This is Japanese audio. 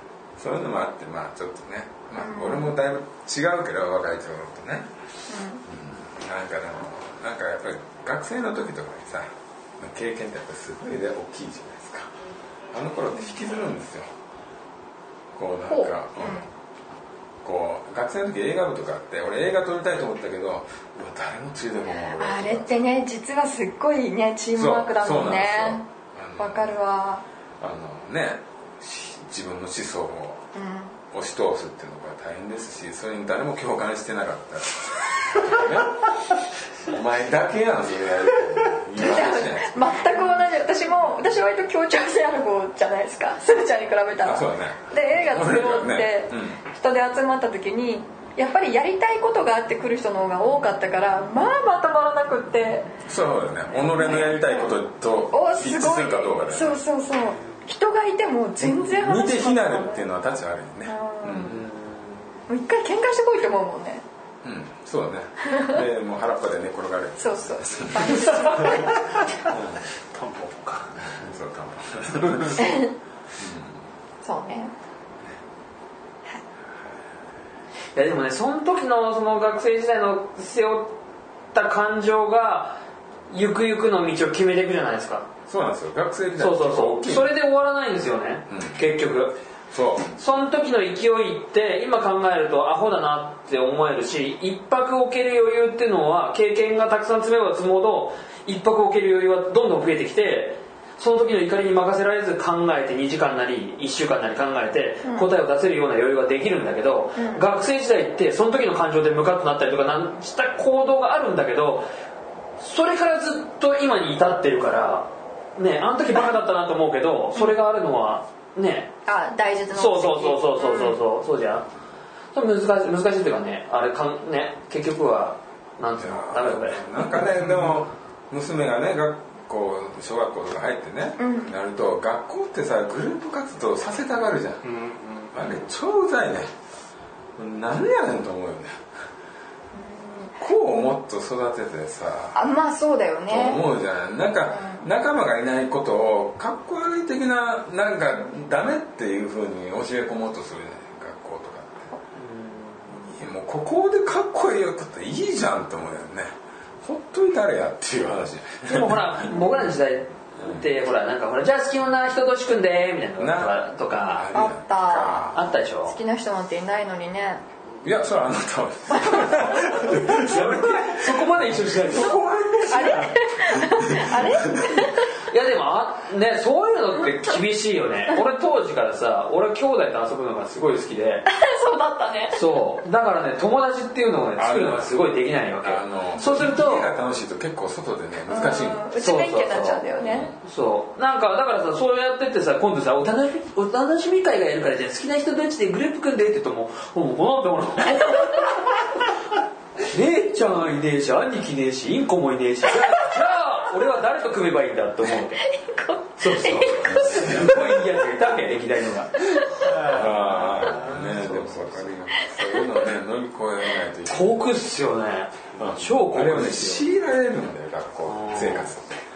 そういうのもあってまあちょっとね、まあ、俺もだいぶ違うけど若い人とね、うんなんかでもなんかやっぱり学生の時とかにさ経験ってやっぱすごいね大きいじゃないですかあの頃って引きずるんですよこうなんか、うんこう学生の時映画部とかあって俺映画撮りたいと思ったけどうわ誰もついてこないあれってね実はすっごいねチームワークだもんねそうそうなんですよわかるわあのねし自分の思想を押し通すっていうのが大変ですしそれに誰も共感してなかった ら、ね、お前だけやんそれやるって言い訳してない全く同じ私も私は割と協調性ある方じゃないですかすずちゃんに比べ たらあそうだねで映画作ろうっ俺らねうてん人で集まった時にやっぱりやりたいことがあって来る人の方が多かったからまあまとまらなくってそうだね己のやりたいこととお一す致ごすいるかどうかだよねそうそうそう人がいても全然似話てし非ななかるっっていうのは立ち悪いねたもう一回喧嘩してこいと思うもんねうん、うん、そうだねでもう腹っぱで寝転がるそうそうタンポポかそうかも そうねいやでもねその時のその学生時代の背負った感情がゆくゆくの道を決めていくじゃないですかそうなんですよ学生時代そうそう大そうきいそれで終わらないんですよね、うん結局そうその時の勢いって今考えるとアホだなって思えるし一泊置ける余裕っていうのは経験がたくさん積めば積むほど一泊置ける余裕はどんどん増えてきてその時の怒りに任せられず考えて2時間なり1週間なり考えて答えを出せるような余裕ができるんだけど、学生時代ってその時の感情でムカッとなったりとかなんした行動があるんだけどそれからずっと今に至ってるからねあの時バカだったなと思うけどそれがあるのはねあ大術のそうそうそうそうそうそうそう、そうじゃんそれ難しい難しいっていうかねあれかんね結局はなんていうのダメだこれなんかねでも娘がね学校小学校とか入ってね、なると学校ってさグループ活動させたがるじゃん、あれ超うざいね何やねんと思うよね、こうもっと育ててさ、あまあそうだよねと思うじゃんなんか仲間がいないことをかっこ悪い的ななんかダメっていうふうに教え込もうとするね学校とかって、いやもうここでかっこいいよくっていいじゃんって思うよねほっといたれやっていう話でもほら僕らの時代ってほらなんかほらじゃあ好きな人としくんでみたいなのながとかるやんかああったでしょ好きな人なんていないのにねいやそれはあなたはそこまで一緒にしないとあれあれいやでもあねそういうのって厳しいよね俺当時からさ俺兄弟と遊ぶのがすごい好きで そうだったねそうだからね友達っていうのをね作るのがすごいできないわけあのそうすると家が楽しいと結構外でね難しいのうんうち免許になっちゃうんだよねそうなんかだからさそうやってってさ今度さお楽しみお楽しみ会がやるからじゃあ好きな人たちでグループ組んでって言うともうもうこうなってほ ら姉ちゃんいねえし兄貴いねえしインコもいねえしじゃあじゃあ俺は誰と組めばいいんだって思うわけそうそうすごいいいやつがいたわけ歴代のが ああねでも分かるよそういうのね乗り越えないといけない遠くっすよね超あ遠れをくねですよ強いられるんだよ学校生活って